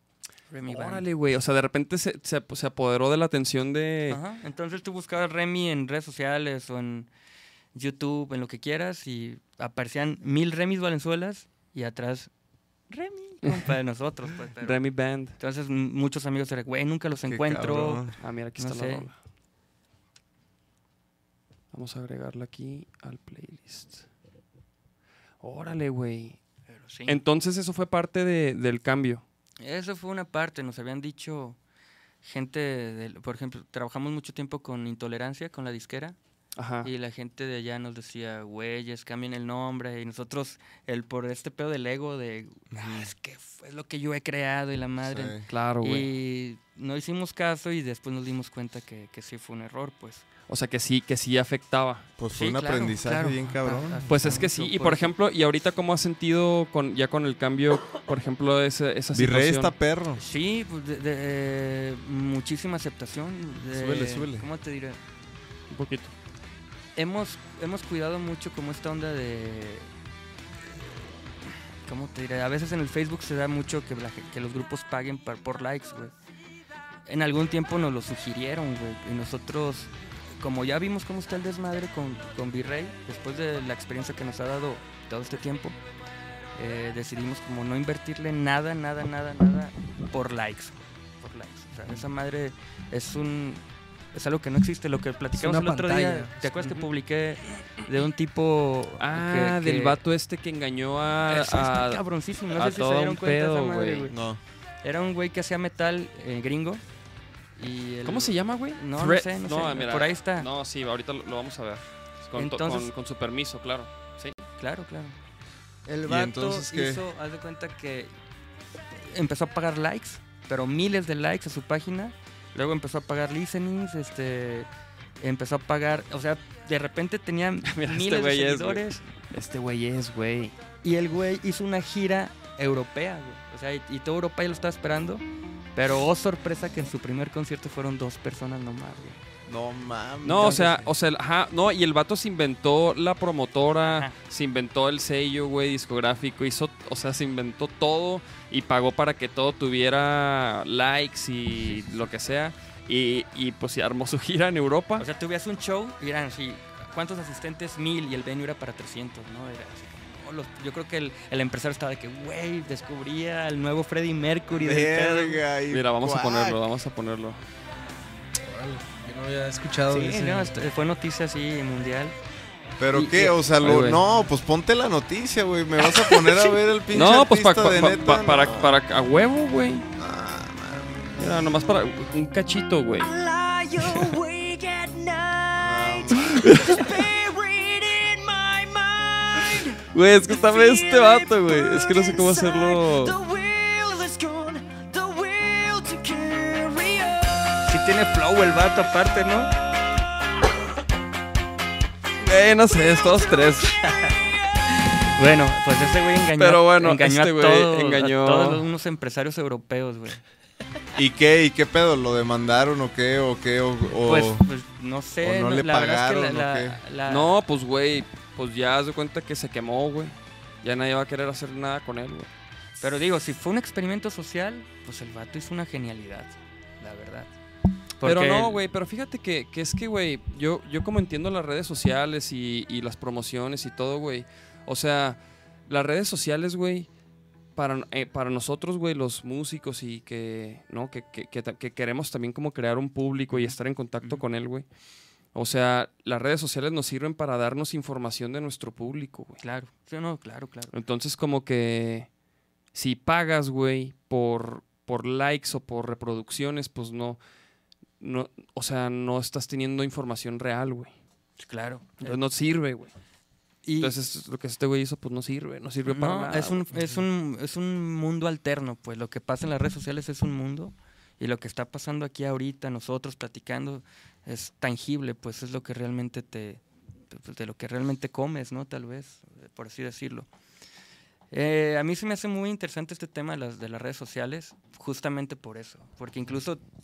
Remy Band. Órale, güey. O sea, de repente se, se, se apoderó de la atención de. Ajá, Entonces tú buscabas Remy en redes sociales o en YouTube, en lo que quieras, y aparecían mil Remys Valenzuelas y atrás Remy, compa de nosotros. Pues, pero- Remy Band. Entonces m- muchos amigos eran, güey, nunca los Qué encuentro. cabrón. Ah, mira, aquí No está la sé. rola. Vamos a agregarla aquí al playlist. Órale, güey. Pero sí. Entonces eso fue parte de- del cambio. Eso fue una parte, nos habían dicho gente, del- por ejemplo, trabajamos mucho tiempo con Intolerancia, con la disquera, Ah. Ajá. y la gente de allá nos decía, güeyes, cambien el nombre, y nosotros, el por este pedo del ego, de, "Ah, es que f- es lo que yo he creado y la madre. Sí. Claro, güey. Y no hicimos caso y después nos dimos cuenta que, que sí fue un error, pues. O sea que sí, que sí afectaba. Pues fue Sí, un claro, aprendizaje claro. bien cabrón. Ah, ah, Pues es que mucho, sí. Y por ejemplo, ¿y ahorita cómo has sentido con, ya con el cambio, por ejemplo, esa, esa Virrey situación? está perro. Sí, pues de, de- muchísima aceptación. de- Súbele, súbele. ¿Cómo te diré? Un poquito. Hemos, hemos cuidado mucho como esta onda de... ¿Cómo te diré? A veces en el Facebook se da mucho que, la ge- que los grupos paguen par- por likes, güey. En algún tiempo nos lo sugirieron, güey. Y nosotros, como ya vimos cómo está el desmadre con, con Virrey, después de la experiencia que nos ha dado todo este tiempo, eh, decidimos como no invertirle nada, nada, nada, nada por likes. güey, Por likes. O sea, esa madre es un... Es algo que no existe, lo que platicamos el una otro día. pantalla. ¿Te acuerdas que Ujú. publiqué de un tipo... Ah, que- del que- vato este que engañó a... Eso está a- cabroncísimo, no a sé si se todo dieron un cuenta de esa pedo, madre, güey. güey. No. Era un güey que hacía metal eh, gringo. Y el- ¿Cómo se llama, güey? No, no Threat- sé, no, sé. mira, Por ahí está. No, sí, ahorita lo, lo vamos a ver. Con, to- Entonces- con- con su permiso, claro. Sí. Claro, claro. El ¿Y vato entonces qué? hizo, haz de cuenta que empezó a pagar likes, pero miles de likes a su página. Luego empezó a pagar listenings, este empezó a pagar, o sea, de repente tenía Mira, miles este de güey es, güey. seguidores. Este güey es, güey. Y el güey hizo una gira europea, güey. O sea, y, y toda Europa ya lo estaba esperando. Pero oh sorpresa que en su primer concierto fueron dos personas nomás, güey. No mames. No, o sea, o sea, el- ajá, no, y el vato se inventó la promotora, Ajá. se inventó el sello, güey, discográfico, hizo, o sea, se inventó todo y pagó para que todo tuviera likes y lo que sea. Y, y pues se armó su gira en Europa. O sea, tú veías un show y eran así, ¿cuántos asistentes? Mil y el venue era para 300, ¿no? Era así, como, "Oh, los- yo creo que el, el empresario estaba de que, güey, descubría al nuevo Freddie Mercury. del pedo". Verga, y Mira, vamos guac. a ponerlo, vamos a ponerlo. Yo no había escuchado de Sí, ese. no, esto- fue noticia así mundial. ¿Pero Y- y- qué? O sea, Ay, lo, güey. no, pues ponte la noticia, güey. Me vas a poner a ver el pinche No, pues pa- artista de pa- neta. pa- para, No. Ah, para, a huevo, güey. Mira, nomás para un cachito, güey. Güey, es que está este vato, güey. Es que no sé cómo hacerlo. The will is gone, the will to kill. tiene flow el vato aparte, ¿no? Eh, no sé, estos tres. Bueno, pues ese güey engañó, Pero bueno, engañó este a güey todos, engañó- a todos unos empresarios europeos, güey. ¿Y qué? ¿Y qué pedo? ¿Lo demandaron o qué? ¿O qué? ¿O, o- Pues, pues, no sé, o no no- le la verdad es que pagaron, la- ¿o la- la- No, pues güey, pues ya se cuenta que se quemó, güey. Ya nadie va a querer hacer nada con él, güey. Pero digo, si fue un experimento social, pues el vato hizo una genialidad, la verdad. Pero Porque no, el- güey, pero fíjate que, que es que, güey, yo, yo como entiendo las redes sociales y, y las promociones y todo, güey. O sea, las redes sociales, güey, para, eh, para nosotros, güey, los músicos y que, ¿no? Que, que- que ta- que queremos también como crear un público y estar en contacto con él, güey. O sea, las redes sociales nos sirven para darnos información de nuestro público, güey. Claro, sí, no, claro, claro. Entonces, como que si pagas, güey, por, por likes o por reproducciones, pues no, no, o sea, no estás teniendo información real, güey. Claro. Entonces no sirve, güey. Eh. Y- Entonces lo que este güey hizo, pues no sirve, no sirve para No, nada. es un, güey. es, un, es un mundo alterno, pues lo que pasa en las redes sociales es un mundo y lo que está pasando aquí ahorita, nosotros platicando, es tangible, pues es lo que realmente te, te- pues, de lo que realmente comes, ¿no? Tal vez, eh, por así decirlo. Eh, a mí se me hace muy interesante este tema de las, de las redes sociales, justamente por eso, porque incluso